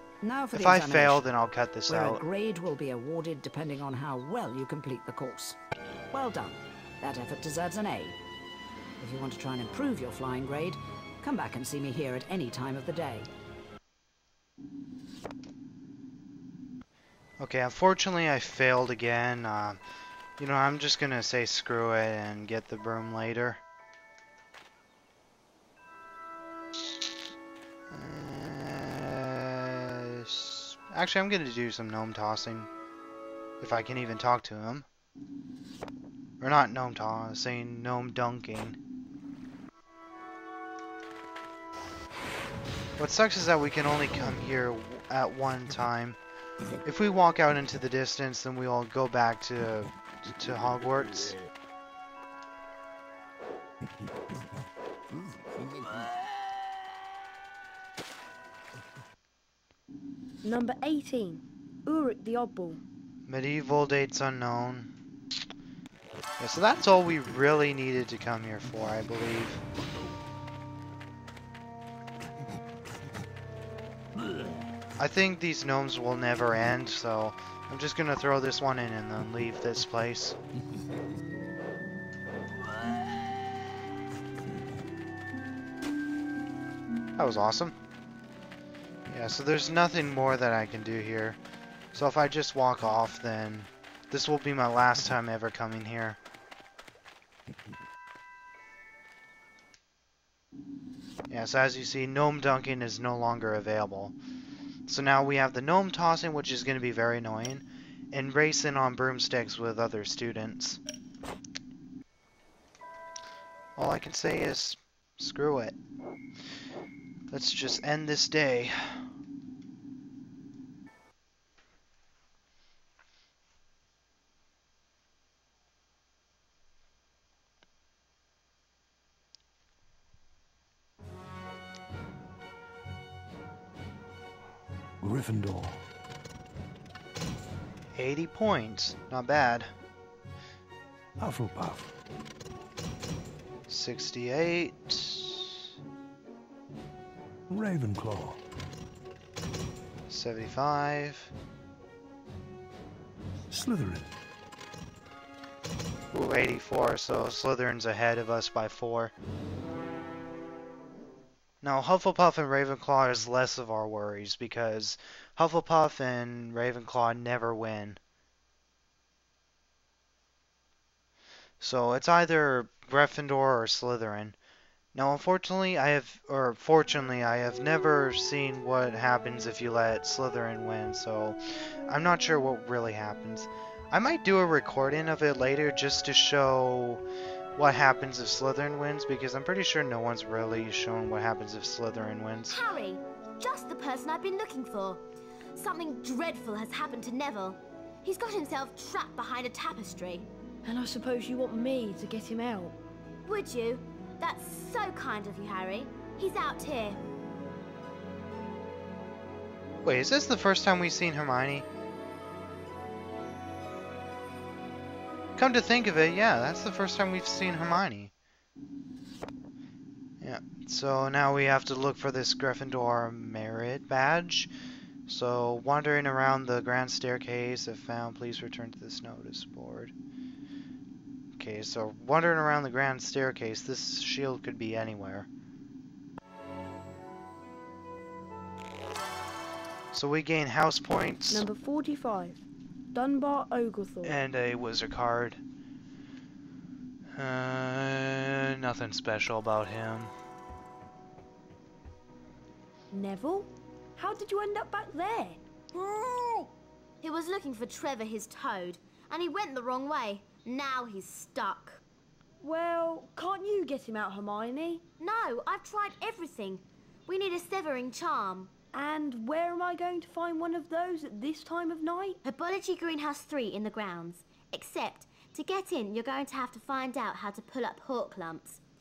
now for if I fail, then I'll cut this where a out. grade will be awarded depending on how well you complete the course. Well done. That effort deserves an A. If you want to try and improve your flying grade, come back and see me here at any time of the day. Okay, unfortunately I failed again. Um, you know, I'm just gonna say screw it and get the broom later. Uh, actually, I'm gonna do some gnome tossing. If I can even talk to him. Or not gnome tossing, gnome dunking. What sucks is that we can only come here at one time. If we walk out into the distance, then we'll go back to to Hogwarts. Number 18. Ulrich the Oddball. Medieval dates unknown. Yeah, so that's all we really needed to come here for, I believe. I think these gnomes will never end, so I'm just gonna throw this one in and then leave this place. That was awesome. Yeah, so there's nothing more that I can do here. So if I just walk off, then this will be my last mm-hmm. time ever coming here. Yeah, so as you see, gnome dunking is no longer available. So now we have the gnome tossing, which is going to be very annoying, and racing on broomsticks with other students. All I can say is, screw it. Let's just end this day. Gryffindor. 80 points, not bad. Hufflepuff. 68. Ravenclaw. 75. Slytherin. Ooh, 84, so Slytherin's ahead of us by 4. Now, Hufflepuff and Ravenclaw is less of our worries because Hufflepuff and Ravenclaw never win. So it's either Gryffindor or Slytherin. Now, unfortunately, I have, or fortunately, I have never seen what happens if you let Slytherin win, so I'm not sure what really happens. I might do a recording of it later just to show what happens if Slytherin wins, because I'm pretty sure no one's really shown what happens if Slytherin wins. Harry, just the person I've been looking for. Something dreadful has happened to Neville. He's got himself trapped behind a tapestry. And I suppose you want me to get him out. Would you? That's so kind of you, Harry. He's out here. Wait, is this the first time we've seen Hermione? Come to think of it, yeah, that's the first time we've seen Hermione. Yeah, so now we have to look for this Gryffindor merit badge. So, wandering around the grand staircase, if found, please return to this notice board. Okay, so wandering around the grand staircase, this shield could be anywhere. So we gain house points Number 45. Dunbar Oglethorpe. and a wizard card. Uh, nothing special about him. Neville? How did you end up back there? He was looking for Trevor, his toad, and he went the wrong way. Now he's stuck. Well, can't you get him out, Hermione? No, I've tried everything. We need a severing charm. And where am I going to find one of those at this time of night? Herbology Greenhouse 3 in the grounds. Except, to get in, you're going to have to find out how to pull up Horklumps.